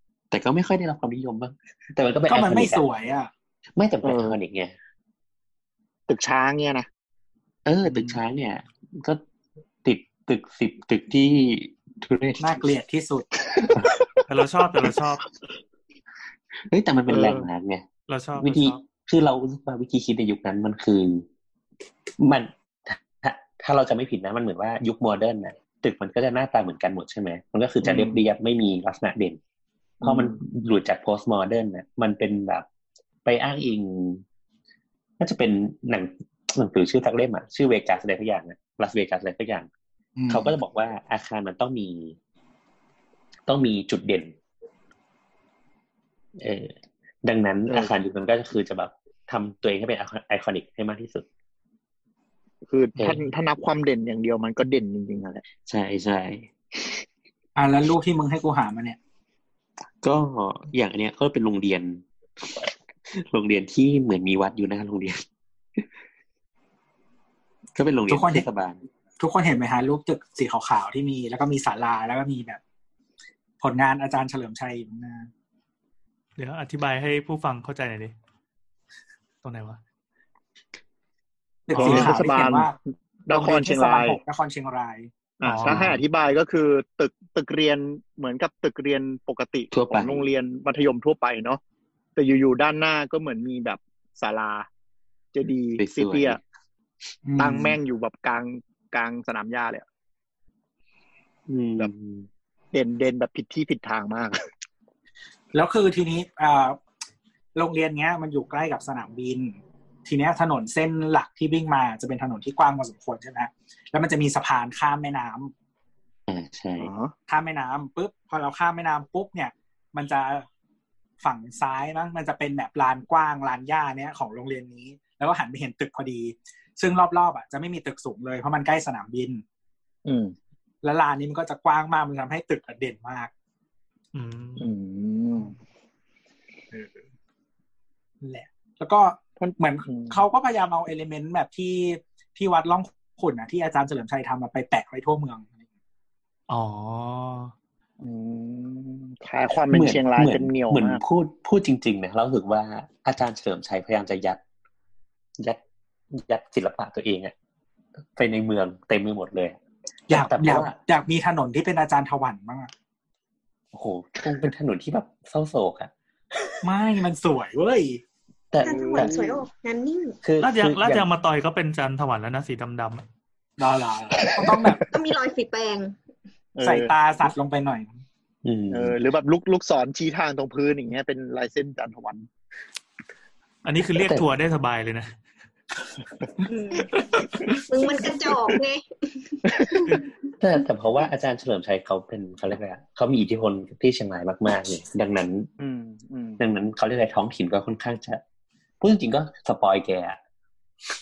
แต่ก็ไม่ค่อยได้รับความนิยมบ้างแต่มันก็เป็น ก็มัน ไอคอ ไม่ นิกอะ สวยอ่ะ ไม่แต่เป็น เอ ไอ อ คอนิกไง ตึกช้างเนี่ยนะ เออตึกช้างเนี่ย ก็ติดตึกสิบตึกที่ทุเรศ น่าเกลียดที่สุด แต่เราชอบแต่เราชอบ เฮ้ยแต่มันเป็น เออ แหล่งน้ำไง เราชอบ วิธี เราชอบ คือเรารู้สึกว่าวิธีคิดในยุคนั้นมันคือ มันถ้าถ้าเราจะไม่ผิดนะมันเหมือนว่ายุคโมเดิร์นนะตึกมันก็จะหน้าตาเหมือนกันหมดใช่ไหมมันก็คือจะเรียบเรียบๆไม่มีลักษณะเด่น พอมันหลุดจาก post modern เนี่ยมันเป็นแบบไปอ้างอิงน่าจะเป็นหนังหนังสือชื่อทักเล่มอะชื่อเวกัสอะไรสักอย่างนะลาสเวกัสอะไรสักอย่าง อืม เขาก็จะบอกว่าอาคารมันต้องมี ต้องมีจุดเด่น เออดังนั้น เอออ อาคารยุคนั้นก็คือจะแบบทำตัวเองให้เป็นไอคอนิกให้มากที่สุด คือ เออ ถ้าถ้านับความเด่นอย่างเดียวมันก็เด่นจริงๆนั่นแหละ ใช่ใช่ อ่ะแล้วรูปที่มึงให้กูหามาเนี่ย ก็อย่างอันเนี้ยก็เป็นโรงเรียน โรงเรียนที่เหมือนมีวัดอยู่หน้าโรงเรียน ก็เป็นโรงเรีย ทุกคน น เทศบาล ทุกคนเห็นไหมฮะรูปตึกสีขาวๆที่มี แล้วก็มีศาลาแล้วก็มีแบบ ผลงานอาจารย์เฉลิมชัยอยู่ข้างหนะ เดี๋ยวอธิบายให้ผู้ฟังเข้าใจหน่อยดิตรงไหนวะ ตึกสี เท ขาว ศ ที่ บา เขี ล ยนว่าน โง ค เรี ร น เชียง ทศบ ราย หกนครเชียงราย อ่ะถ้าให้อธิบายก็คือตึกตึกเรียนเหมือนกับตึกเรียนปกติ ทั่วไป ของโรงเรียนมัธยมทั่วไปเนาะแต่อยู่ๆด้านหน้าก็เหมือนมีแบบศาลาเจดีย์ ส ซิ วย เตีย ๆ ตั้งแม่งอยู่แบบกลางกลางสนามหญ้าเลยอะ อ อืม เด่นเด่นแบบผิดที่ผิดทางมาก แล้วคือทีนี้อ่าโรงเรียนเนี้ย มันอยู่ใกล้กับสนามบิน ทีเนี้ยถนนเส้นหลักที่วิ่งมาจะเป็นถนนที่กว้างพอสมควรใช่ไหมแล้วมันจะมีสะพานข้ามแม่น้ำ อ่าใช่ อ๋อ ข้ามแม่น้ำปุ๊บพอเราข้ามแม่น้ำปุ๊บเนี่ย มันจะฝั่งซ้ายนะมันจะเป็นแบบลานกว้างลานหญ้าเนี่ยของโรงเรียนนี้ แล้วก็หันไปเห็นตึกพอดี ซึ่งรอบๆอ่ะจะไม่มีตึกสูงเลยเพราะมันใกล้สนามบิน อืม และลานนี้มันก็จะกว้างมากมันทำให้ตึกอะเด่นมาก อืม อืม นั่นแหละ แล้วก็เหมือนเขาก็พยายามเอาเอลิเมนต์แบบที่ที่วัดล่องขุนอ่ะที่อาจารย์เฉลิมชัยทำมาไปแปะไว้ทั่วเมือง อ๋อ อืมคลายความเป็นเชียงราย หมือ เต็มเหนียว เหมือน มาก พูดพูดจริงๆนะเรารู้สึกว่าอาจารย์เฉลิมชัยพยายามจะยัด ยัดยัดศิลปะตัวเองอะไปในเมืองเต็มไปหมดเลย อยาก แต่ อยาก ว่า อยากมีถนนที่เป็นอาจารย์ถวันบ้างอะ โอ้โหคงเป็นถนนที่แบบเศร้าโศกอะ ไม่มันสวยเว้ย แต่ จันทวั แต่ นสวยออกนั้นนิ่ง คือ ราชยา คือ ราชยามาต่อยก็เป็นจันทวันแล้วนะสีดำๆอะ ดาราก็ต้องแบบ ก็มีรอยสีแปลง เออ ใส่ตาสัตว์ลงไปหน่อย อืม เออ หรือแบบลูกลูกศรชี้ทางตรงพื้นอย่างเงี้ยเป็นลายเส้นจันทวัน อันนี้คือเรียกทัวร์ได้สบายเลยนะ อืมมึงมันกระจอกไง แต่แต่เพราะว่าอาจารย์เฉลิมชัยเขาเป็นเขาเรียกอะไรอะเขามีอิทธิพลที่เชียงรายมากๆเลยดังนั้น อืม อืม ดังนั้นเขาเรียกอะไรท้องถิ่นก็ค่อนข้างจะพูดจริงๆก็สปอยแกอะ